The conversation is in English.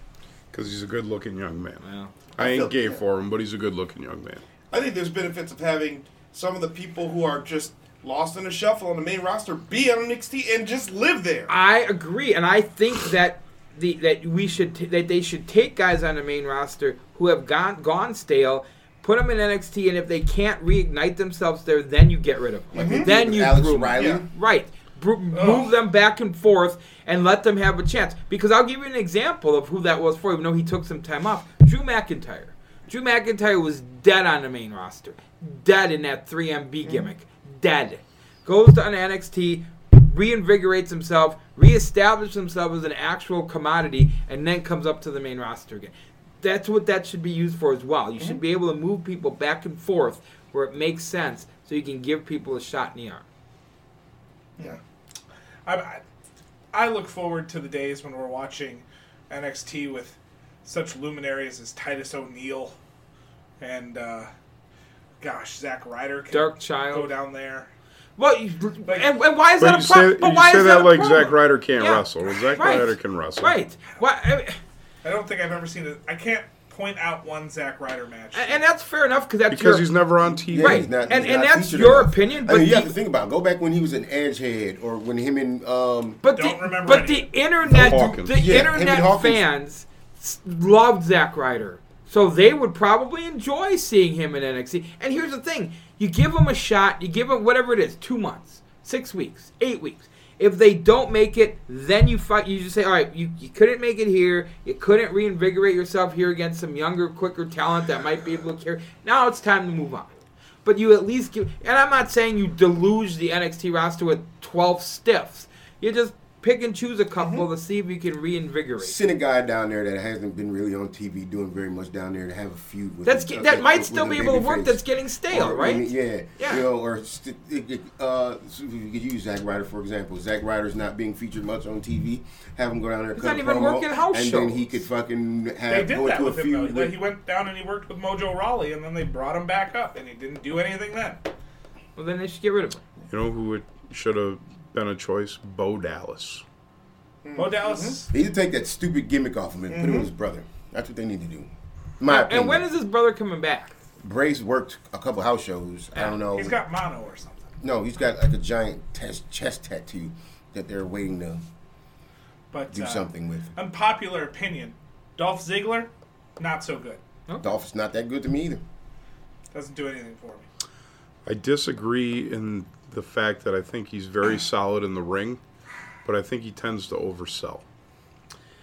Because he's a good looking young man. I I feel- ain't gay yeah. for him, but he's a good looking young man. I think there's benefits of having some of the people who are just lost in the shuffle on the main roster be on NXT and just live there. I agree, and I think that the that we should t- that they should take guys on the main roster who have gone gone stale, put them in NXT, and if they can't reignite themselves there, then you get rid of them. Like they did Then with you Alex groom them. Riley? Yeah. right? Bru- move them back and forth and let them have a chance. Because I'll give you an example of who that was for. Even though he took some time off, Drew McIntyre. Drew McIntyre was dead on the main roster, dead in that 3MB gimmick, dead. Goes to an NXT, reinvigorates himself, reestablishes himself as an actual commodity, and then comes up to the main roster again. That's what that should be used for as well. You should be able to move people back and forth where it makes sense, so you can give people a shot in the arm. Yeah. I, I, I look forward to the days when we're watching NXT with such luminaries as Titus O'Neil and, uh, gosh, Zack Ryder can Dark Child. go down there. Well, and, and why is that a But you problem? say, But you why say is that, that, a like problem? Zack Ryder can't Yeah. wrestle. Well, Zack Right. Ryder can wrestle. Right. Why? I- I don't think I've ever seen it. I can't point out one Zack Ryder match. and that's fair enough because that's Because your, he's never on TV. Yeah, Right. he's not- And- he's and not that's featured your enough. opinion, I but mean, you have the- to think about. it. Go back when he was an Edgehead, or when him and um. But the, Don't remember but any. the internet, Hawkins. the Yeah, him and internet Hawkins. fans s- loved Zack Ryder, so they would probably enjoy seeing him in NXT. And here's the thing: you give him a shot, you give him whatever it is, two months, six weeks, eight weeks. If they don't make it, then you fight. You just say, "All right, you, you couldn't make it here. You couldn't reinvigorate yourself here against some younger, quicker talent that might be able to carry. Now it's time to move on." But you at least give, and I'm not saying you deluge the NXT roster with 12 stiffs. You just pick and choose a couple to see if you can reinvigorate. Send a guy down there that hasn't been really on TV doing very much down there to have a feud with. That's him, ge- that uh, might with still a be able to babyface. work. That's getting stale, Or- right? and- Oh, Yeah, Yeah. You know, or st- it- it- uh, so you could use Zack Ryder for example. Zack Ryder's not being featured much on TV. Have him go down there, He's not cut a even promo, working house and then shows. he could fucking They have did go that into a with him, though. feud. That With, He went down and he worked with Mojo Raleigh, and then they brought him back up, and he didn't do anything then. Mm-hmm. Well, then they should get rid of him. You know who it should have been a choice? Bo Dallas. Mo Dallas, they need to take that stupid gimmick off him and put him with his brother. That's what they need to do. My opinion. And when is his brother coming back? Bray's worked a couple house shows. I don't know. he's got mono or something. no, he's got like a giant test, chest tattoo that they're waiting to But do uh, something with. Unpopular opinion: Dolph Ziggler, not so good. Dolph is not that good to me either. Doesn't do anything for me. I disagree in the fact that I think he's very solid in the ring, but I think he tends to oversell.